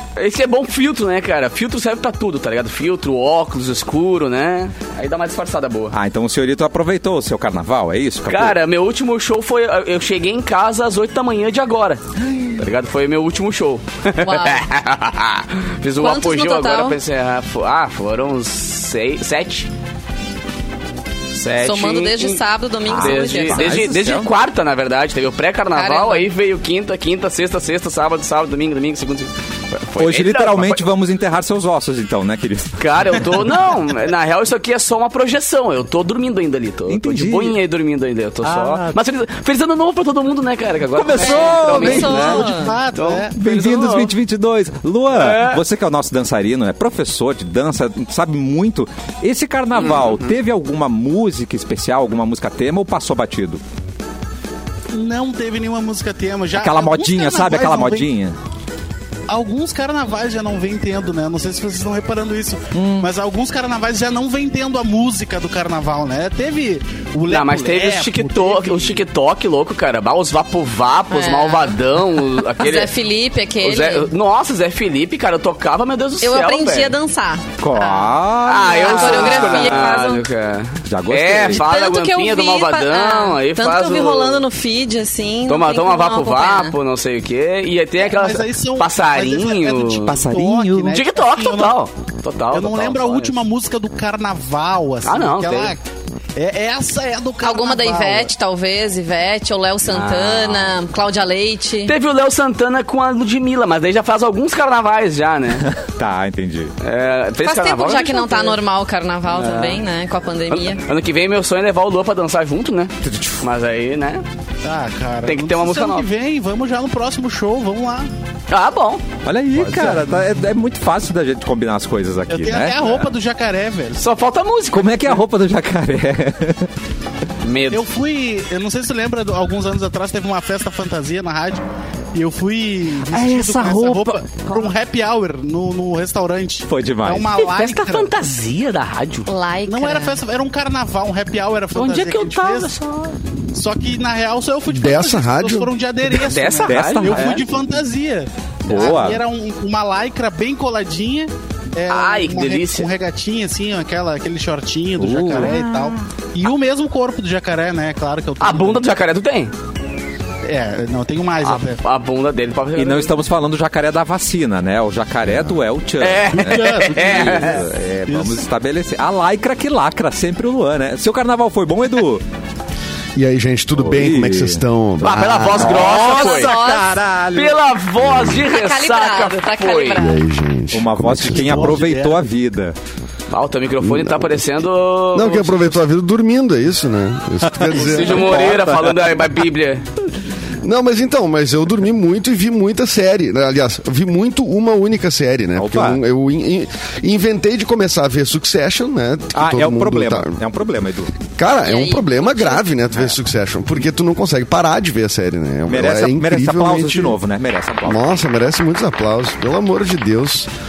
Esse é bom filtro, né, cara? Filtro serve pra tudo, tá ligado? Filtro, óculos escuro, né? Aí dá uma disfarçada boa. Ah, então o senhorito aproveitou o seu carnaval, é isso? Capu? Cara, meu último show foi. Eu cheguei em casa às 8 da manhã de agora. Tá ligado? Foi meu último show. Uau. Ah. Fiz um Quantos no apogeu total? agora pra encerrar. Fo- Ah, foram uns seis, sete. Sete. Somando desde É em- sábado, domingo, segunda Desde, dia. desde, do desde céu. quarta, na verdade. Teve o pré-carnaval, Caramba. aí veio quinta, quinta, sexta, sexta, sábado, sábado, domingo, domingo, segunda. segunda. Foi- Hoje Eita, literalmente então, papai. vamos enterrar seus ossos, então, né, querido? Cara, eu tô. Não, na real isso aqui é só uma projeção. Eu tô dormindo ainda ali. Tô, tô Entendi. de boinha aí dormindo ainda. Eu tô Ah. só. Mas feliz, feliz ano novo pra todo mundo, né, cara? Que agora Começou, literalmente, começou. né? Ah. De fato, Então, é. Bem-vindos Feliz ano 2022. Luan, É. você que é o nosso dançarino, é professor de dança, sabe muito. Esse carnaval Uhum. teve alguma música especial, alguma música tema ou passou batido? Ah, Não teve nenhuma música tema. Já Aquela alguns modinha, sabe? carnavais Aquela não vem- modinha. alguns carnavais já não vem tendo, né? Não sei se vocês estão reparando isso. Hum. Mas alguns carnavais já não vem tendo a música do carnaval, né? Teve o Não, mas Lepo teve os Lepo, TikTok, teve- os TikTok louco, cara. Bah, Os Vapo Vapo, os É. Malvadão, o- aquele. Ah, Zé Felipe, o aquele. Zé- nossa, Zé Felipe, cara, eu tocava, meu Deus do eu céu. aprendi velho. a dançar. Claro. Ah, eu A sou coreografia descolado, faz um- cara. Já gostei. É, faz a tanto que eu vi. guampinha do Malvadão, ah, aí tanto faz que eu vi o- rolando no feed, assim. Toma, não tem toma como não vapo, acompanhar. vapo, não sei o quê. E aí tem aquelas É, Mas aí são- mas esse é do passarinho. TikTok, Passarinho. né? TikTok Tipo assim, eu não- total. Total. Eu não total, lembro a só última isso. música do carnaval, assim. Ah, não, aquela- teve. É, essa é a do carnaval. Alguma da Ah, Ivete, talvez. Ivete, ou Léo Santana, Cláudia Leite. Teve o Léo Santana com a Ludmilla, mas daí já faz alguns carnavais já, né? Tá, entendi. É, três Faz tempo carnaval, É. já eu que não tá tenho. normal o carnaval também, né? Com a pandemia. Ano, ano que vem meu sonho é levar o Lua pra dançar junto, né? Mas aí, né? Ah, cara. Tem que não ter uma música precisa ano que vem, vamos já no próximo show, vamos lá. Ah, bom. Olha aí, cara, tá- é, é muito fácil da gente combinar as coisas aqui, Eu tenho né? até a roupa do jacaré, velho. Só falta música. Como é que é a roupa do jacaré? Medo. Eu fui, eu não sei se tu lembra, do- alguns anos atrás teve uma festa fantasia na rádio. E eu fui Ah, vestido essa com roupa. pra um happy hour no, no restaurante. Foi demais. É uma Que lycra. festa fantasia da rádio. Like. Não era festa, era um carnaval, um happy hour, era fantasia. Onde é que a eu gente tava? fez. Só... Só que na real só eu fui de Dessa fantasia, as pessoas rádio? foram de adereço. Dessa né? rádio, Eu é. fui de fantasia. Boa. E era um- uma lycra bem coladinha. é, Ai, que uma re- delícia. Um regatinho assim, ó, aquela, aquele shortinho do Uh. jacaré e tal. E o mesmo corpo do jacaré, né? Claro que eu tenho. A bunda do jacaré tu tem? É, não, tenho mais até. A, a bunda dele É. pode E não estamos falando do jacaré da vacina, né? O jacaré do El Chan. É. né? É. Isso, é, vamos estabelecer. A lacra que lacra, sempre o Luan, né? Seu carnaval foi bom, Edu? E aí, gente, tudo Oi. Um bem? Como é que vocês estão? Ah, pela voz grossa foi. caralho! Pela voz de calibrado, ressaca tá foi. E calibrado. aí, gente? Uma Como voz é que de vocês quem estão? aproveitou a vida. Ah, o teu microfone tá parecendo... Não, quem aproveitou a vida dormindo, é isso, né? Isso que tu quer dizer. Cid Moreira falando aí da Bíblia. Não, mas então, mas eu dormi muito e vi muita série. né? Aliás, vi muito uma única série, né? Porque Opa. eu, eu in- in- inventei de começar a ver Succession, né? Que Ah, todo é um mundo problema. tá- É um problema, Edu. Cara, E é um aí? problema grave, né? Tu ver Succession. Porque tu não consegue parar de ver a série, né? É uma- Merece, ela é merece aplausos incrivelmente- de novo, né? Merece aplausos. Nossa, merece muitos aplausos. Pelo amor de Deus.